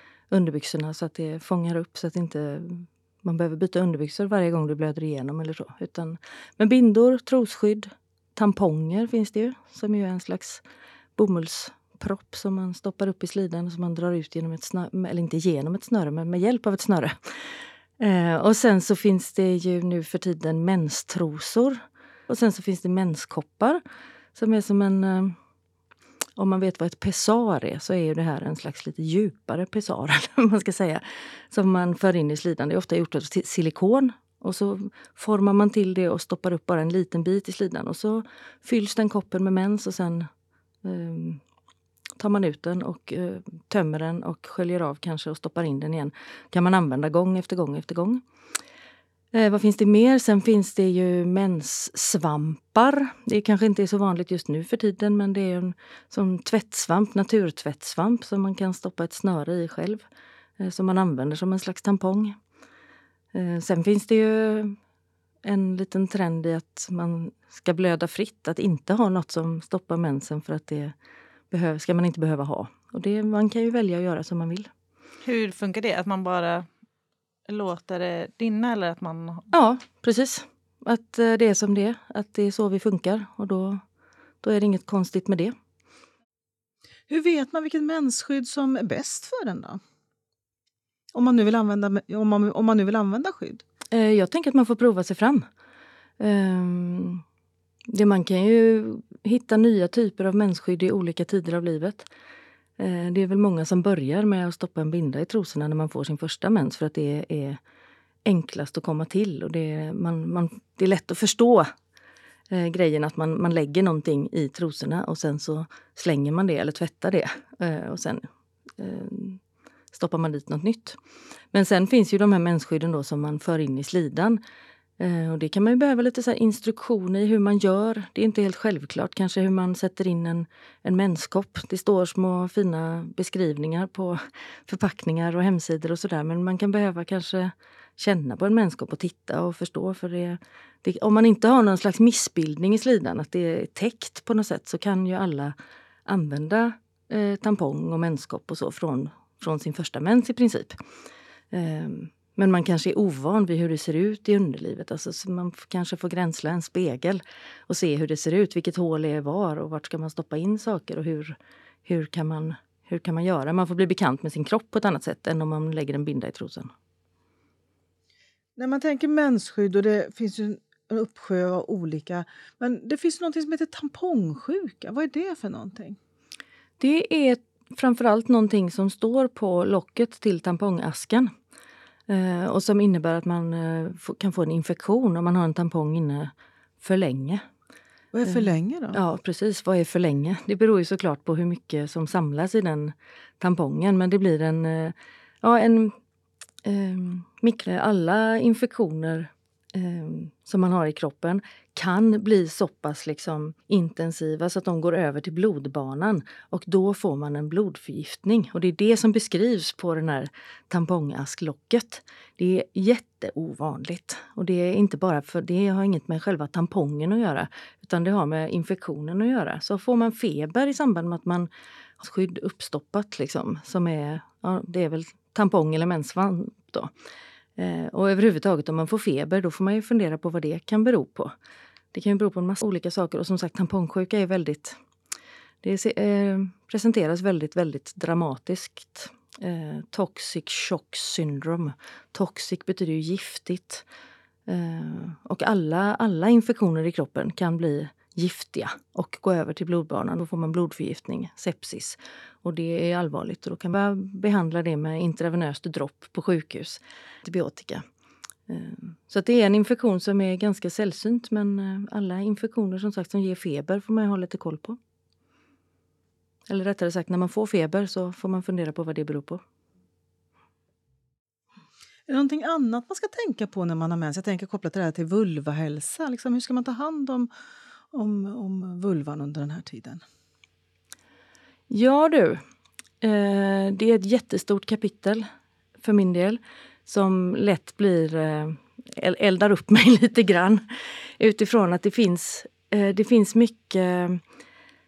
underbyxorna så att det fångar upp så att inte man behöver byta underbyxor varje gång du blöder igenom eller så. Utan, men bindor, trosskydd, tamponger finns det ju som är en slags bomullspropp som man stoppar upp i slidan och som man drar ut genom ett snöre, eller inte genom ett snöre men med hjälp av ett snöre. Eh, och sen så finns det ju nu för tiden menstrosor och sen så finns det menskoppar som är som en... Eh, om man vet vad ett pessar är så är det här en slags lite djupare pessar, man ska säga. Som man för in i slidan. Det är ofta gjort av silikon. Och så formar man till det och stoppar upp bara en liten bit i slidan. Och så fylls den koppen med mens och sen eh, tar man ut den och eh, tömmer den och sköljer av kanske och stoppar in den igen. kan man använda gång efter gång efter gång. Eh, vad finns det mer? Sen finns det ju menssvampar. Det kanske inte är så vanligt just nu för tiden men det är en som tvättsvamp, naturtvättsvamp som man kan stoppa ett snöre i själv. Eh, som man använder som en slags tampong. Eh, sen finns det ju en liten trend i att man ska blöda fritt. Att inte ha något som stoppar mensen för att det behöv, ska man inte behöva ha. Och det, man kan ju välja att göra som man vill. Hur funkar det? Att man bara låter det rinna eller att man... Ja, precis. Att eh, det är som det är. Att det är så vi funkar och då, då är det inget konstigt med det. Hur vet man vilket mensskydd som är bäst för en då? Om man nu vill använda, om man, om man nu vill använda skydd? Eh, jag tänker att man får prova sig fram. Ehm, det man kan ju hitta nya typer av mensskydd i olika tider av livet. Eh, det är väl många som börjar med att stoppa en binda i trosorna när man får sin första mens för att det är enklast att komma till och det är, man, man, det är lätt att förstå eh, grejen att man, man lägger någonting i trosorna och sen så slänger man det eller tvättar det eh, och sen eh, stoppar man dit något nytt. Men sen finns ju de här mensskydden då som man för in i slidan. Eh, och det kan man ju behöva lite så instruktioner i hur man gör. Det är inte helt självklart kanske hur man sätter in en, en menskopp. Det står små fina beskrivningar på förpackningar och hemsidor och sådär men man kan behöva kanske känna på en menskopp och titta och förstå. För det, det, om man inte har någon slags missbildning i slidan, att det är täckt på något sätt, så kan ju alla använda eh, tampong och menskopp och så från, från sin första mens i princip. Eh, men man kanske är ovan vid hur det ser ut i underlivet. Alltså, man kanske får gränsla en spegel och se hur det ser ut. Vilket hål är var och vart ska man stoppa in saker och hur, hur, kan man, hur kan man göra? Man får bli bekant med sin kropp på ett annat sätt än om man lägger en binda i trosan. När man tänker mensskydd och det finns ju en uppsjö av olika. Men det finns något som heter tampongsjuka. Vad är det för någonting? Det är framförallt någonting som står på locket till tampongasken. Eh, och som innebär att man eh, kan få en infektion om man har en tampong inne för länge. Vad är för eh, länge då? Ja precis, vad är för länge? Det beror ju såklart på hur mycket som samlas i den tampongen men det blir en, ja, en eh, alla infektioner eh, som man har i kroppen kan bli så pass liksom intensiva så att de går över till blodbanan och då får man en blodförgiftning. Och det är det som beskrivs på den här tampongasklocket. Det är jätteovanligt och det är inte bara för det har inget med själva tampongen att göra utan det har med infektionen att göra. Så får man feber i samband med att man har skydd uppstoppat liksom som är, ja, det är väl tampong eller menssvamp då. Eh, och överhuvudtaget om man får feber då får man ju fundera på vad det kan bero på. Det kan ju bero på en massa olika saker och som sagt tampongsjuka är väldigt det eh, presenteras väldigt, väldigt dramatiskt. Eh, toxic shock syndrome. Toxic betyder ju giftigt. Eh, och alla, alla infektioner i kroppen kan bli giftiga och gå över till blodbanan. Då får man blodförgiftning, sepsis. Och det är allvarligt och då kan man behandla det med intravenöst dropp på sjukhus, antibiotika. Eh, så det är en infektion som är ganska sällsynt men eh, alla infektioner som sagt som ger feber får man ha lite koll på. Eller rättare sagt, när man får feber så får man fundera på vad det beror på. Är det någonting annat man ska tänka på när man har mens? Jag tänker kopplat till det här till vulvahälsa. Liksom, hur ska man ta hand om, om, om vulvan under den här tiden? Ja du, eh, det är ett jättestort kapitel för min del som lätt blir eh, eldar upp mig lite grann utifrån att det finns, eh, det finns mycket eh,